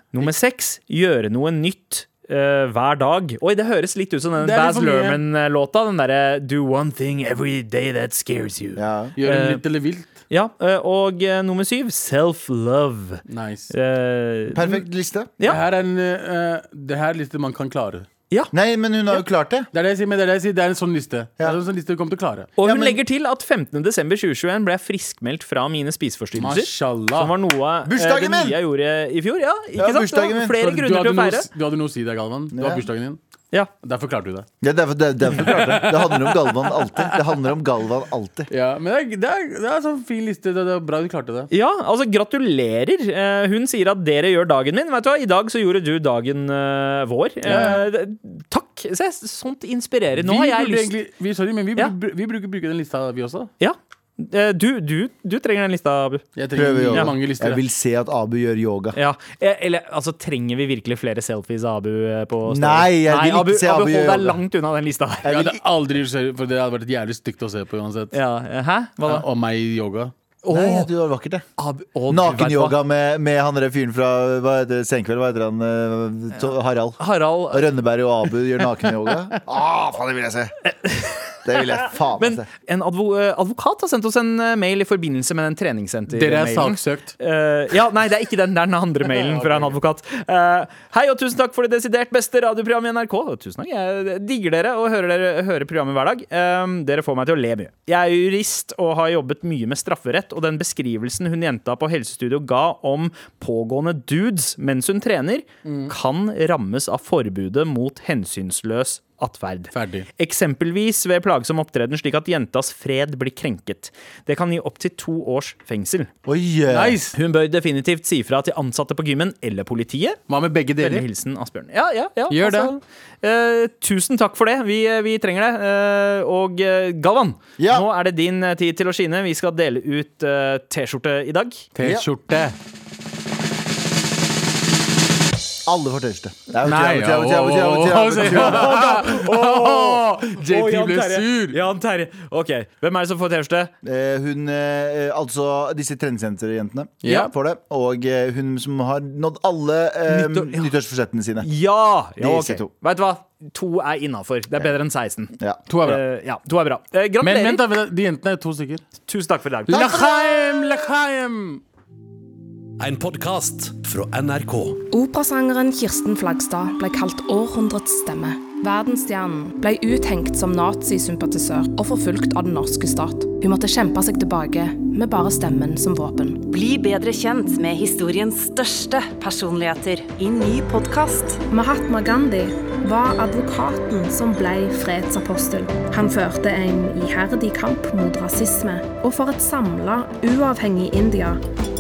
Nummer seks, gjøre noe nytt eh, hver dag. Oi, det høres litt ut som den Det er litt Baz for mye. Lerman-låta. Den derre Do one thing every day that scares you. Ja, ja. Gjøre Eh, litt eller vilt. eh, Og eh, nummer syv, self-love. Nice. Eh, Perfekt liste. ja. Det her er en eh, Det her er en liste man kan klare. Nei, men hun har jo klart det. Det er det jeg sier, men det er det jeg sier, det er en sånn liste. Det Ja. er en sånn liste du kommer til å klare. Og Ja, hun men- legger til at 15.12.2021 ble jeg friskmeldt fra mine spiseforstyrrelser. Som Mashallah. var noe eh, Bursdagen det min! nye jeg gjorde i fjor. Ja, ikke Ja, sant? bursdagen Det var min. flere Så du, grunner hadde til å noe, feire. du hadde noe å si der, Galvan. Det var Ja. bursdagen din. Ja. Derfor klarte du det. Ja, derfor, det er derfor klarte det. Det handler om Galvan alltid. Det handler om Galvan alltid. Ja, men det er, det er, det er en sånn fin liste. Det det er bra du klarte det. Ja, altså gratulerer. Eh, hun sier at dere gjør dagen min. Vet du hva, I dag så gjorde du dagen eh, vår. Eh, det- takk. Se, sånt inspirerer. Eh, Nå vi har jeg burde lyst egentlig- vi, Sorry, men vi, Ja. bru- vi bruker bruke den lista, vi også. Ja. Eh, du, du, du trenger den lista, Abu. Jeg Prøver trenger yoga. mange lister. Jeg vil se at Abu gjør yoga. Ja. Eh, eller altså, trenger vi virkelig flere selfies av Abu eh, på story? Nei, jeg vil ikke Abu, se Abu, Abu hold gjøre deg det. langt unna den lista der. Jeg hadde aldri skjønt- For det hadde vært jævlig stygt å se på uansett. Ja, eh, Hæ? Hva da? Og meg i yoga. Nei, Åh, du var vakkert, det. Abu, å, du vet hva. Nakenyoga med, med han der fyren fra hva heter det, Senkveld. Hva heter han? eh, To- Harald. Harald, Rønneberg og Abu gjør nakenyoga. Ah, faen, det vil jeg se! Det vil jeg faen meg Men se. en advo eh, advokat har sendt oss en eh, mail i forbindelse med den treningssenter Dere er saksøkt. Eh, ja, nei, det er ikke den. Det er den andre mailen fra en advokat. Eh, hei og tusen takk for det desidert beste radioprogrammet i NRK. Og Tusen takk, Jeg digger dere og hører, dere, hører programmet hver dag. Eh, dere får meg til å le mye. Jeg er jurist og har jobbet mye med strafferett, og den beskrivelsen hun jenta på helsestudio ga om pågående dudes mens hun trener, kan rammes av forbudet mot hensynsløs atferd. Ferdig. Eksempelvis ved plagsom opptreden slik at jentas fred blir krenket. Det kan gi opptil to års fengsel. Oi, eh, Nice! Hun bør definitivt si fra til ansatte på gymmen eller politiet. Hva med begge Vennlig deler? hilsen Asbjørn. Ja, ja, ja. Gjør eh, tusen takk for det. Vi, vi trenger det. Eh, og eh, Galvan, Ja. nå er det din eh, tid til å skine. Vi skal dele ut eh, T-skjorte i dag. T-skjorte. alle får tørste. Nei, Nei, ja, ja, ja, ja, ja, ja, ja, ja. JT ble sur. Jan Terje. Ok, Hvem er det som får T-skjorte? Eh, Hun, eh, altså disse treningssenterjentene Ja. får det. Og eh, hun som har nådd alle eh, Nyttår- ja. nyttårsforsettene sine. Ja! ja Disse to. Vet du hva? To er innafor. Det er bedre enn 16. Ja. To er bra. Eh, ja, to er bra. Eh, Men gratulerer. vent, da. vent da, De jentene er to stykker. Tusen takk for i dag. Lachaim, Lachaim! En podkast fra NRK. Operasangeren Kirsten Flagstad ble kalt århundrets stemme. Verdensstjernen ble uthengt som nazisympatisør og forfulgt av den norske stat. Hun måtte kjempe seg tilbake med bare stemmen som våpen. Bli bedre kjent med historiens største personligheter i ny podkast. Mahatma Gandhi var advokaten som ble fredsapostel. Han førte en iherdig kamp mot rasisme og for et samla, uavhengig India.